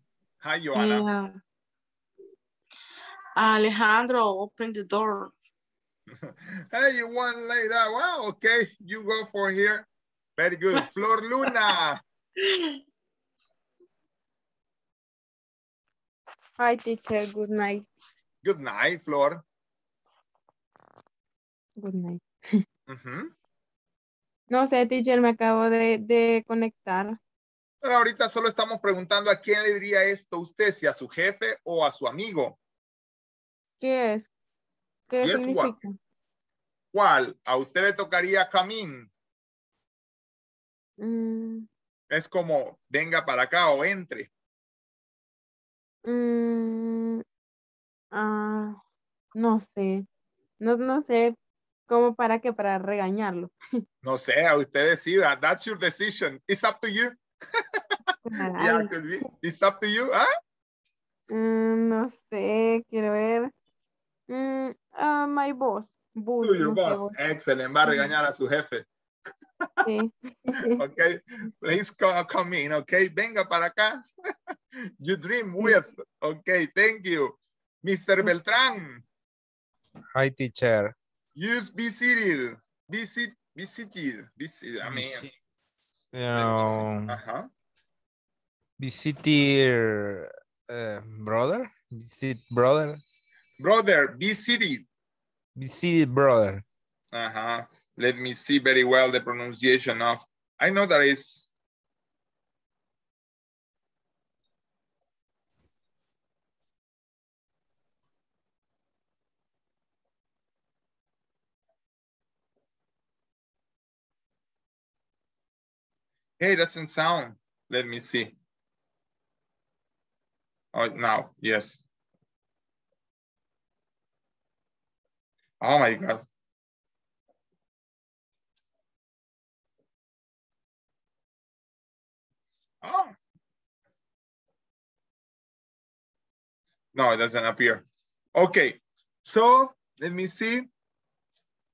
Hi, Joanna. Yeah. Alejandro, open the door. Hey, you want to lay that? Well, okay. You go for here. Very good. Flor Luna. Hi, teacher. Good night. Good night, Flor. Good night. Ujú. No sé, teacher, me acabo de, de conectar. Pero ahorita solo estamos preguntando a quién le diría esto usted, si a su jefe o a su amigo. ¿Qué es? ¿Qué what? significa? ¿Cuál? A usted le tocaría camín. Mm, Es como venga para acá o entre. mm, ah, no sé. No, no sé cómo para qué, para regañarlo. No sé, a usted decida. That's your decision. It's up to you. Yeah, be. It's up to you. ¿Ah? mm, no sé, quiero ver. Ah, my boss. Bus, To your no boss. Excellent. Va a regañar a su jefe. Sí. Okay. Please co- come in. Okay. Venga para acá. You dream with. Okay. Thank you. Mr. Beltrán. Hi, teacher. Use be seated. Be seated. Be seated. Be seated. I mean. Um, Ajá. visitor uh, brother? Visit brother? Brother, be seated. Visit brother. Uh-huh. Let me see very well the pronunciation of. I know that is. Hey, doesn't sound. Let me see. Oh, now, yes. Oh my God. Oh. No, it doesn't appear. Okay, so let me see.